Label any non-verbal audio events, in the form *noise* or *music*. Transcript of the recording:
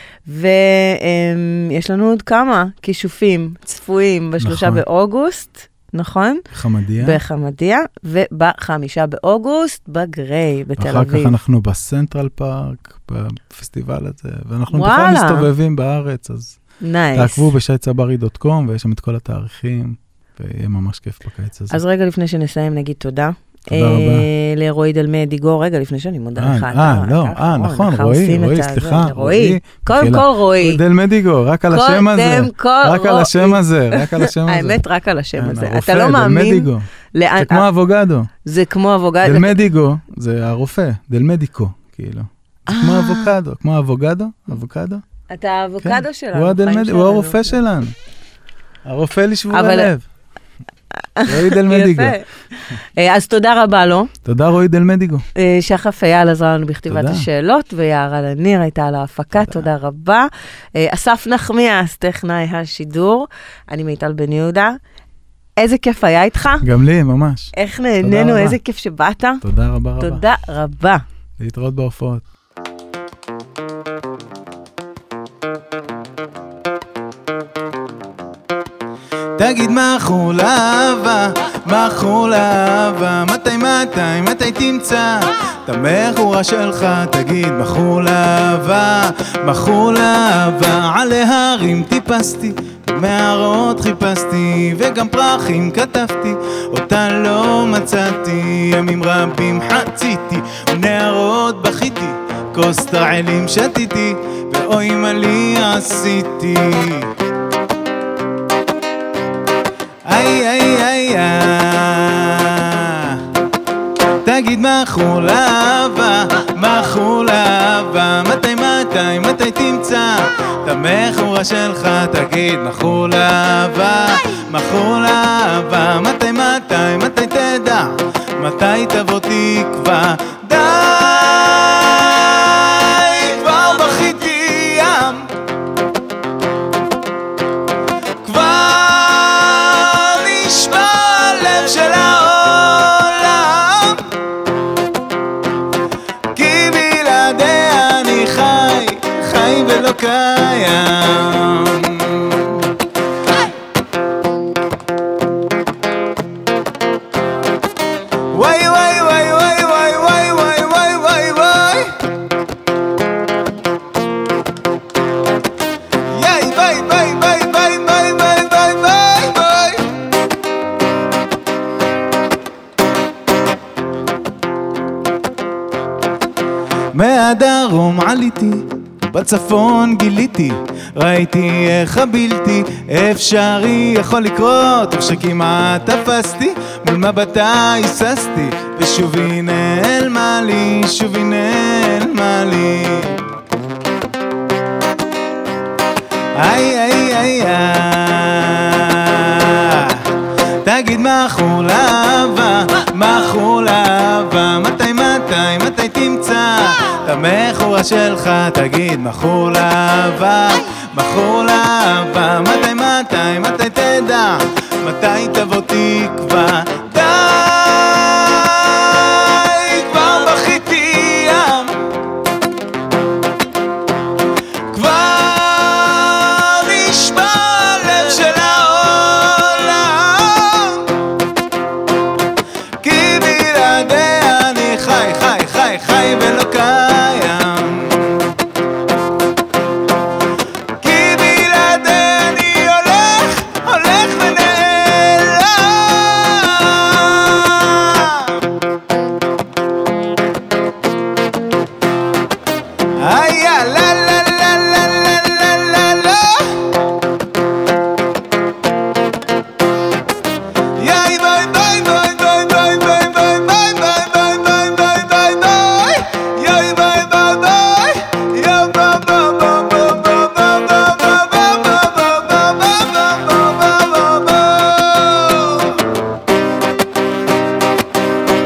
ויש לנו עוד כמה כישופים צפויים בשלושה נכון. כן. באוגוסט, נכון? חמדיה. בחמדיה, ובחמישה באוגוסט בגריי בתל אחר אביב. כך אנחנו בסנטרל פארק, בפסטיבל הזה, ואנחנו בכלל וואלה. מסתובבים בארץ, אז נייס. תעקבו בשייצברי.com, ויש שם את כל התאריכים, ויהיה ממש כיף בקיץ הזה. אז רגע לפני שנסיים נגיד תודה. תודה רבה. אה, לרועי דלמדי גור, רגע לפני שאני מודה אה, לך. אה, אתה- לא, אתה אה, אחרון, נכון, ככה רועי, עושים את רועי, הזה. סליחה, רועי. רועי, קודם מחילה. כל רועי. דל מדיגו, רק על השם הזה. קודם כל רק על רועי. השם הזה, רק על השם הזה. האמת, רק על השם כן, הזה. הרופא, אתה לא דל מאמין אה, מדיגו. לאן... זה כמו אבוגדו. זה כמו אבוגד. דל מדיגו זה הרופא, דל מדיקו, כאילו. אה. כמו אבוקדו, כמו אבוגדו, אבוקדו. אתה האבוקדו כן. שלנו. הוא אדל חיים מדי- שלנו. הוא הרופא שלנו. הרופא לשבורי אבל- לב. רועי דל *laughs* מדיגו. יפה. אה, אז תודה רבה לו. תודה רועי דל מדיגו. אה, שחף אייל עזרה לנו בכתיבת תודה. השאלות, ויערה לניר הייתה על ההפקה, תודה, תודה. תודה רבה. אה, אסף נחמיאס, טכנאי השידור, אני מיטל בן יהודה. איזה כיף היה איתך, גם לי, ממש. איך נהנינו, רבה. איזה כיף שבאת. תודה רבה רבה. תודה רבה. להתראות בהופעות. תגיד מה חול אהבה, מה חול אהבה, מתי מתי מתי תמצא את המכורה שלך, תגיד מה חול אהבה, מה חול אהבה, על ההרים טיפסתי, מערות חיפשתי, וגם פרחים כתבתי, אותה לא מצאתי, ימים רבים חציתי, ונערות בכיתי, כוס תעלים שתיתי, ואוי מה לי עשיתי. איי איי איי אה. תגיד מה חול אהבה, מה חול אהבה, מתי מתי מתי תמצא את המכורה שלך, תגיד מה חול אהבה, מה חול אהבה, מתי מתי מתי תדע, מתי תבוא תקווה, די כבר בכיתי ים כבר נשמע הלב של העולם כי בלעדיה אני חי, חי ולא קיים וואי וואי וואי וואי וואי וואי וואי וואי וואי וואי Yay, bye, bye, bye, bye, bye, bye, bye, bye, bye. מהדרום עליתי, בצפון גיליתי, ראיתי איך הבלתי אפשרי יכול לקרות, וכשכמעט תפסתי, מול מבטה היססתי, ושוב היא נעלמה לי, שוב היא נעלמה לי. איי איי איי אה. תגיד מה חול אהבה, מה חול אהבה, מתי מתי מתי תמצא את המכורה שלך, תגיד מה חול אהבה, מה חול אהבה, מתי מתי מתי תדע, מתי תבוא תקווה, די כבר בכיתי ים כבר נשמע הלב של העולם כי בלעדיה אני חי, חי, חי, חי ולא קיים כי בלעדיה אני הולך, הולך ונעלם Aya, Ah, la, la, la, la, la, la, la, la. Yay, bye, bye, bye, bye, bye, bye, bye, bye, bye, bye, bye, bye, bye, bye. Yay, bye, bye, bye. Yo, ba, ba, ba, ba, ba, ba, ba, ba, ba, ba, ba, ba, ba, ba, ba, ba, ba, ba.